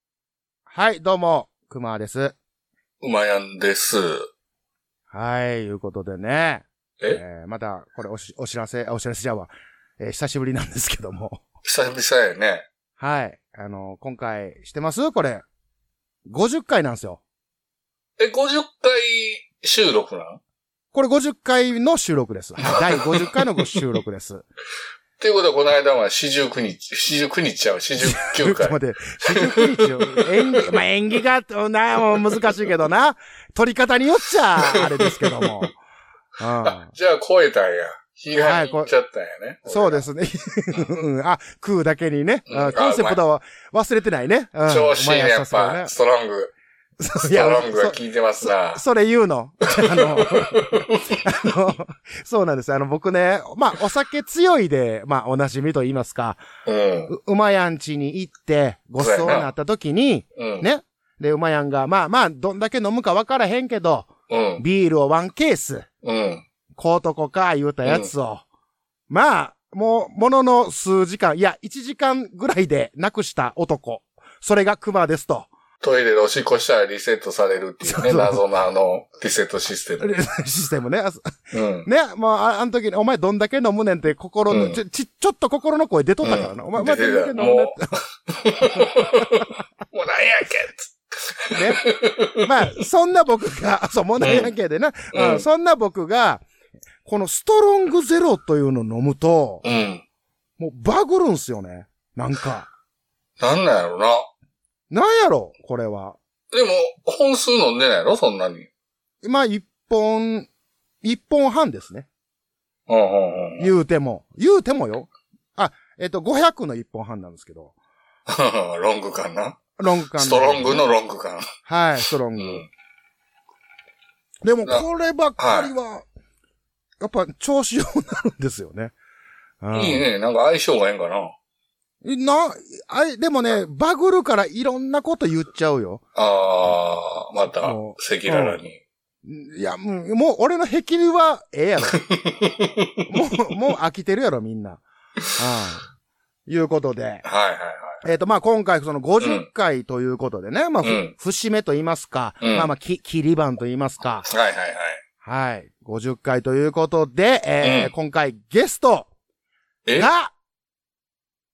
はい、どうも、くまです。うまやんです。はい、いうことでね。ええーまた、これおし、お知らせ、あお知らせじゃあわ。えー久しぶりなんですけども。久々やね。はい。あの、今回、してますこれ。50回なんですよ。え、50回収録なんこれ50回の収録です。はい第50回のご収録です。っていうことは、この間は49日、49日ちゃう、ちょ49っと回。待って、49日を、演技、ま あ、演技が、な、もう難しいけどな。取り方によっちゃ、あれですけども。うんあ、じゃあ超えたんや。日が行っちゃったんやね。。そうですすね。うん あ、食うだけにね。うんああコンセプトは忘れてないね。うん調子いいね、おやっ前ぱ。はさスト ロング。すがねスいやトロングがそ効いてますな。それ言う の。あの、あのそうなんです。あの、僕ね、まあ、お酒強いで、まあ、おなじみと言いますか、うん。ううまやんちに行って、ごちそうになった時に、うん。ね。で、うまやんが、まあまあ、どんだけ飲むかわからへんけど、うん。ビールをワンケース、うん。こうとこか、言うたやつを。まあ、もう、ものの数時間、いや、1時間ぐらいでなくした男。それが熊ですと。トイレでおしっこしたらリセットされるっていうそうね、そう謎のあの、リセットシステム。システムね。あそうん。ね、まあ、ああの時に、お前どんだけ飲むねんって心の、うんちょ、ち、ちょっと心の声出とったからな。うんお 前、お前出てどたんだけ飲むねんっもうなんやけんて。ね。まあ、そんな僕が、あそう、問題関係でな、うんうんそんな僕が、このストロングゼロというのを飲むと、うん。もうバグるんすよね。なんか。なんなんやろな。なんやろ、これは。でも、本数飲んでないやろそんなに。まあ、一本、一本半ですね。うんうんうん。言うても。言うてもよ。あ、えっ、と、500の一本半なんですけど。 ロング感な。ロング缶のストロング。のロング感。はい、ストロンうグ。ん。でも、こればっかりは、やっぱ、調子よくなるんですよね。うんいい。ね。なんか相性がええんかな。な、あれ、でもね、バグるからいろんなこと言っちゃうよ。あー、またも、赤裸々に。いや、もう、もう俺の壁はええやろ。 もう、もう飽きてるやろ、みんな。うん。いうことで。はいはいはえっ、と、まあ、今回、そのう50ん回ということでね、まあ、ふうん節目と言いますか、うんまあまあ、き、切り番と言いますか、い。はいはいはい。はい、50回ということで、えーうん今回ゲストえが、